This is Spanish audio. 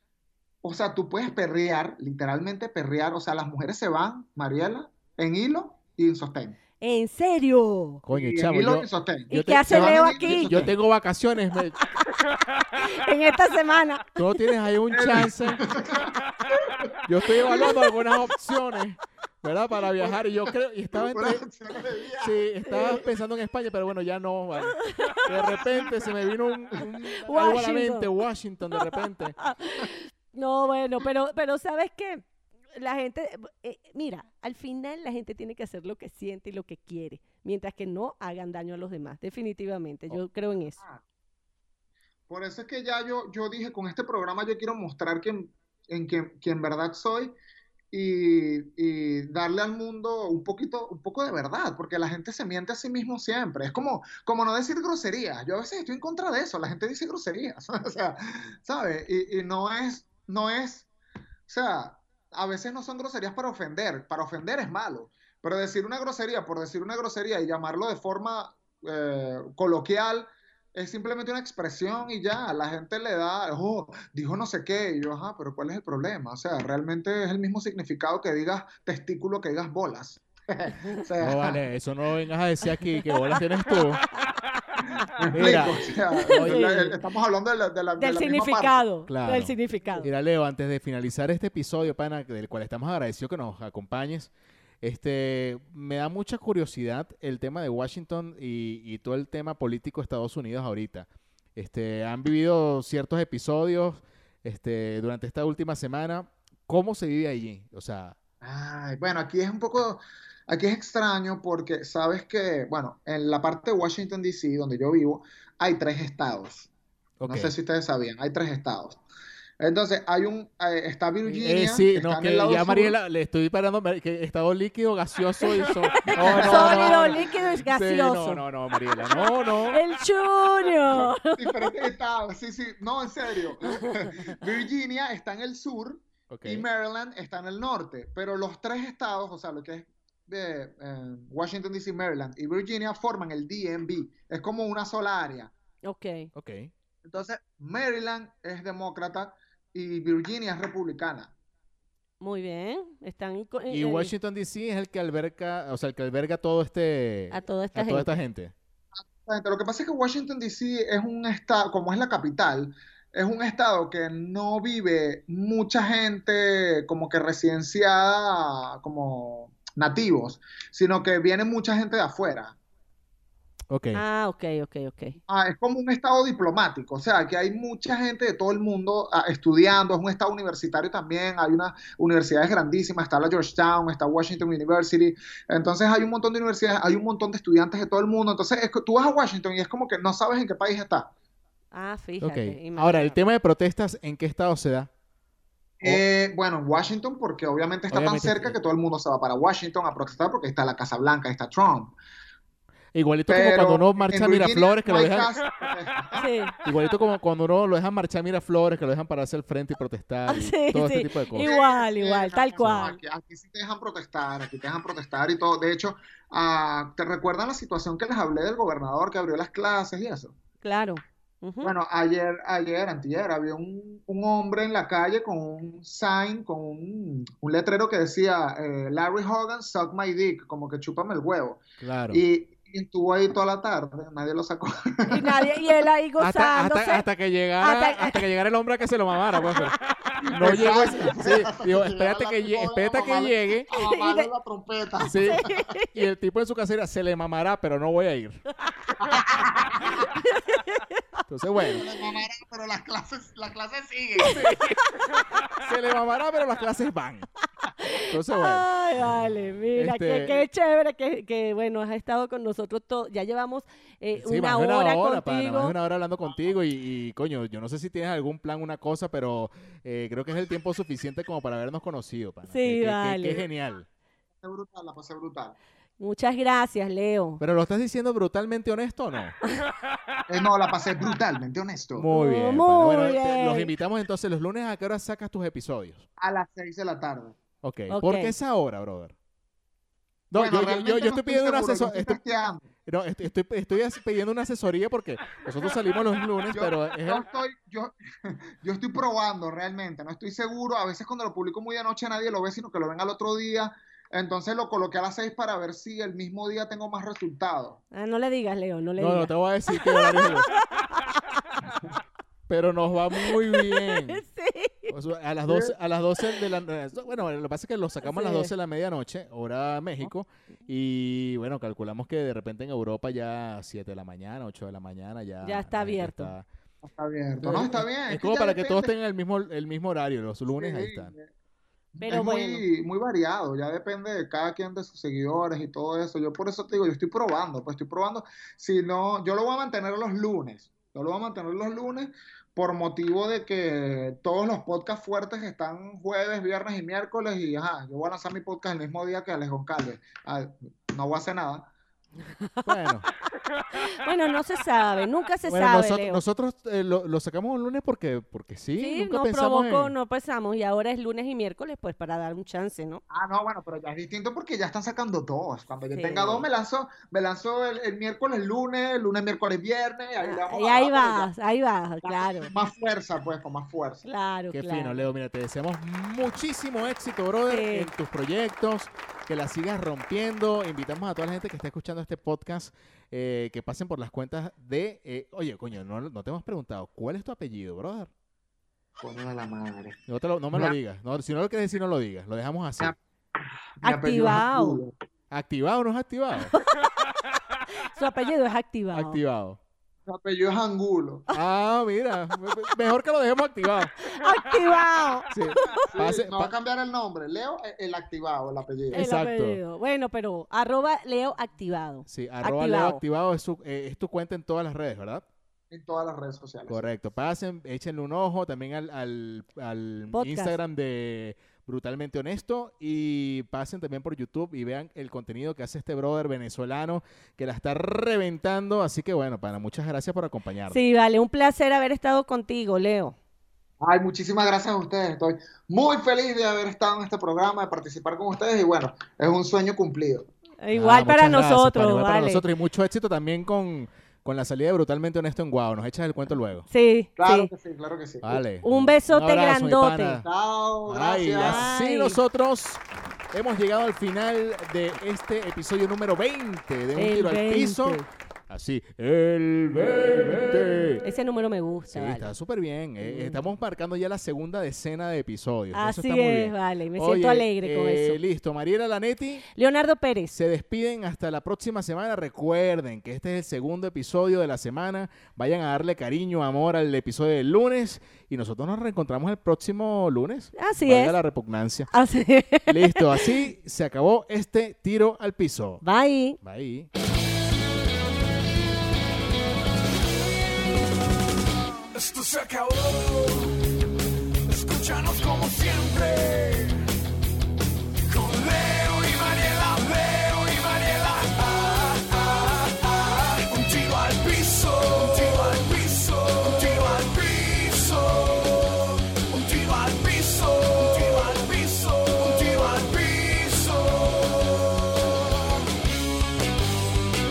o sea, tú puedes perrear, literalmente perrear, o sea, las mujeres se van, Mariela, en hilo y en sostén. ¿En serio? Coño, Y en chavo, hilo yo, y en sostén. ¿Y Yo qué te- hace se van Leo a ir- aquí yo tengo vacaciones. me- en esta semana? tú no tienes ahí un chance. Yo estoy evaluando algunas opciones, ¿verdad? Para viajar. Y yo creo, y estaba Una entre, opción de viaje. Sí, estaba pensando en España, pero bueno, ya no, vale. De repente se me vino un, un- algo a la Washington. mente, Washington, de repente. No, bueno, pero, pero ¿sabes qué? La gente, eh, mira, al final la gente tiene que hacer lo que siente y lo que quiere, mientras que no hagan daño a los demás, definitivamente. Yo creo en eso. Por eso es que ya yo, yo dije, con este programa yo quiero mostrar quién, en quién, quién verdad soy y, y darle al mundo un poquito, un poco de verdad, porque la gente se miente a sí mismo siempre. Es como, como no decir groserías. Yo a veces estoy en contra de eso. La gente dice groserías. O sea, ¿sabes? Y, y no es, no es, o sea, a veces no son groserías para ofender. Para ofender es malo. Pero decir una grosería por decir una grosería y llamarlo de forma eh, coloquial es simplemente una expresión y ya, la gente le da, oh, dijo no sé qué, y yo, ajá, pero ¿cuál es el problema? O sea, realmente es el mismo significado que digas testículo que digas bolas. O sea, No, vale, eso no vengas a decir aquí, que bolas tienes tú. me Mira. explico, o sea, Oye. la- el- estamos hablando de la, de la- de Del la misma parte. significado, Claro. del significado. Mira, Leo, antes de finalizar este episodio, pana, del cual estamos agradecidos que nos acompañes, este, me da mucha curiosidad el tema de Washington y, y todo el tema político de Estados Unidos ahorita. Este, han vivido ciertos episodios este, durante esta última semana. ¿Cómo se vive allí? O sea, Ay, bueno, aquí es un poco, aquí es extraño porque sabes que, bueno, en la parte de Washington, D.C., donde yo vivo, hay tres estados. ok. No sé si ustedes sabían, hay tres estados. Entonces, hay un, eh, está Virginia, Eh, sí, que no, está en que el lado ya sur. Mariela le estoy parando me- que estado líquido, gaseoso y so- no, no, no, no. Sólido, líquido y Sí, gaseoso. no, no, no, Mariela, no, no. El Junior. Diferentes estados, sí, sí, no, en serio. Virginia está en el sur Ok, y Maryland está en el norte, pero los tres estados, o sea, lo que es de, eh, Washington DC, Maryland y Virginia forman el DMV, es como una sola área. Ok. ok. Entonces, Maryland es demócrata y Virginia es republicana. Muy bien. Están co- Y eh, Washington D.C. es el que alberga, o sea, el que alberga todo este, eh, a toda esta a toda gente. esta gente. Exactamente, Lo que pasa es que Washington, D.C. es un estado, como es la capital, es un estado que no vive mucha gente como que residenciada, como nativos, sino que viene mucha gente de afuera. Ok, Ah, ok, ok, ok. Ah, es como un estado diplomático, o sea, que hay mucha gente de todo el mundo ah, estudiando, es un estado universitario también, hay unas universidades grandísimas, está la Georgetown, está Washington University, entonces hay un montón de universidades, hay un montón de estudiantes de todo el mundo, entonces es que tú vas a Washington y es como que no sabes en qué país está. Oh. Ah, fíjate. ok. Ahora, el imagínate. tema de protestas, ¿en qué estado se da? Eh, bueno, en Washington, porque obviamente está Obviamente, tan cerca sí. que todo el mundo se va para Washington a protestar porque ahí está la Casa Blanca, ahí está Trump. Igualito como Pero cuando uno en marcha a Virginia Miraflores, que no lo hay dejan, casa- igualito como cuando uno lo dejan marchar a Miraflores, que lo dejan pararse al frente y protestar, y Ah, Sí, todo este sí. tipo de Sí. cosas. Igual, Sí, igual, no, tal no, cual. Aquí, aquí sí te dejan protestar, aquí te dejan protestar y todo. De hecho, ah, ¿te recuerdan la situación que les hablé del gobernador que abrió las clases y eso? Claro. Ujú. Bueno, ayer, ayer, antier, había un, un hombre en la calle con un sign, con un, un letrero que decía eh, Larry Hogan, suck my dick, como que chúpame el huevo. Claro. Y, y estuvo ahí toda la tarde, nadie lo sacó. Y nadie, y él ahí hasta, gozándose. hasta- hasta que llegara Hasta- hasta, que llegara el hombre a que se lo mamara pues, pero no llegó a- sí, digo, espérate que llegue, espérate que llegue A mamarle la trompeta. sí, y el tipo en su casera se le mamará pero no voy a ir entonces bueno La mamará, pero las clases, las clases siguen. se le mamará pero las clases van entonces bueno Ay, vale, mira, qué, Este- qué chévere que, que, bueno, has estado con nosotros todo. Ya llevamos eh, Sí, una más de una hora hora, pana, contigo. más de una hora hablando contigo y, y, coño, yo no sé si tienes algún plan, una cosa, pero eh, creo que es el tiempo suficiente como para habernos conocido, pana. Sí, Que- que- que- vale. que genial. Qué brutal, la pasé brutal. Muchas gracias, Leo. Pero lo estás diciendo brutalmente honesto o no? Eh, no, la pasé brutalmente, honesto. Muy bien. pues, Muy bueno, bueno, te- bien. los invitamos entonces los lunes a qué hora sacas tus episodios. A las 6 de la tarde. Ok. Ok. ¿Por qué esa hora, brother? No, Bueno, yo- yo, yo- realmente yo estoy pidiendo una seguro, yo asesoría. estoy testeando. No, est- estoy, estoy as- pidiendo una asesoría porque nosotros salimos los lunes, Yo- pero ¿eh? es Yo el- estoy, yo, yo estoy probando realmente, no estoy seguro. A veces cuando lo publico muy de noche nadie lo ve, sino que lo ven al otro día. Entonces lo coloqué a las 6 para ver si el mismo día tengo más resultados. Ah, no le digas, Leo, no le No, no digas. te voy a decir que horario es. Pero nos va muy bien. Sí. O sea, A las 12, a las 12 de la eh, bueno, lo que pasa es que lo sacamos a las Sí. 12 de la medianoche, hora México, y bueno, calculamos que de repente en Europa ya 7 de la mañana, 8 de la mañana ya Ya está la gente abierto. Está abierto. No, está bien. Es que como Ah, ya para que todos depende. tengan el mismo el mismo horario, los lunes ahí Sí, están. Pero es muy, muy variado, ya depende de cada quien de sus seguidores y todo eso. Yo por eso te digo, yo estoy probando, pues estoy probando. Si no, yo lo voy a mantener los lunes. Yo lo voy a mantener los lunes por motivo de que todos los podcasts fuertes están jueves, viernes y miércoles. Y ajá, yo voy a lanzar mi podcast el mismo día que Alex Goncalves. Ah, no voy a hacer nada. Bueno. Bueno, no se sabe, nunca se Bueno, sabe, nosot- Leo. nosotros eh, lo, lo sacamos un lunes porque, porque sí, Sí, nunca nos pensamos provocó, en... no pensamos. Y ahora es lunes y miércoles, pues para dar un chance, ¿no? Ah, no, bueno, pero ya es distinto porque ya están sacando dos. Cuando yo Sí. tenga dos, me lanzo, me lanzo el, el miércoles, lunes, lunes, miércoles, viernes. Ah, Y ahí, le Ah, vamos y a ahí dar, pero ya- vas, ahí vas, claro, Con más fuerza, pues, con más fuerza. claro, Qué claro. fino, Leo. Mira, te deseamos muchísimo éxito, brother, Sí. en tus proyectos, que la sigas rompiendo. Invitamos a toda la gente que está escuchando este podcast eh, que pasen por las cuentas de. eh, oye, coño, no, no te hemos preguntado, ¿cuál es tu apellido, brother? Coño de la madre. No, te lo- no me lo Ra- digas. No, si no lo quieres decir, no lo digas. Lo dejamos así. Ra- Mi apellido es Activado. Arturo. ¿Activado o no es activado? Su apellido es activado. activado. Mi apellido es Angulo. Ah, mira. me- Mejor que lo dejemos activado. Activado. Sí. Sí, Pase- me va a pa- cambiar el nombre. Leo eh, el activado, el apellido. El Exacto. apellido. Bueno, pero arroba Leo activado. sí, arroba Leo Activado. activado es, su- eh, es tu cuenta en todas las redes, ¿verdad? En todas las redes sociales. Correcto, pasen, échenle un ojo también al, al- al Podcast. Instagram de Brutalmente Honesto y pasen también por YouTube y vean el contenido que hace este brother venezolano que la está reventando. Así que bueno, para muchas gracias por acompañarnos. Sí, vale, un placer haber estado contigo, Leo. Ay, muchísimas gracias a ustedes. Estoy muy feliz de haber estado en este programa, de participar con ustedes. Y bueno, es un sueño cumplido. Igual Ah, para muchas gracias, nosotros, pana, igual vale. para nosotros y mucho éxito también con, con la salida de Brutalmente Honesto en Guau. Nos echas el cuento luego. Sí, Claro sí. que sí, claro que sí. Vale. Un besote abrazo, mi grandote. pana. Chao, Ay, y gracias. así Ay. nosotros hemos llegado al final de este episodio número 20 de Un El Tiro al 20. Piso. Así, el 20. Ese número me Sí, gusta. vale. Mm. está súper bien. eh, Estamos marcando ya la segunda decena de episodios. Eso Así está muy es, bien. vale. Me Oye, siento alegre con eh, eso. Listo, Mariela Lanetti. Leonardo Pérez. Se despiden hasta la próxima semana. Recuerden que este es el segundo episodio de la semana. Vayan a darle cariño, amor al episodio del lunes. Y nosotros nos reencontramos el próximo lunes. Así Valga es. la repugnancia. Así es. Listo, así se acabó este tiro al piso. Bye. Bye. Esto se acabó. Escúchanos como siempre. Con Leo y Mariela, Leo y Mariela. Ah, ah, ah. Un tiro al piso, un tiro al piso, un tiro al piso. Un tiro al piso, un tiro al piso, un tiro al piso.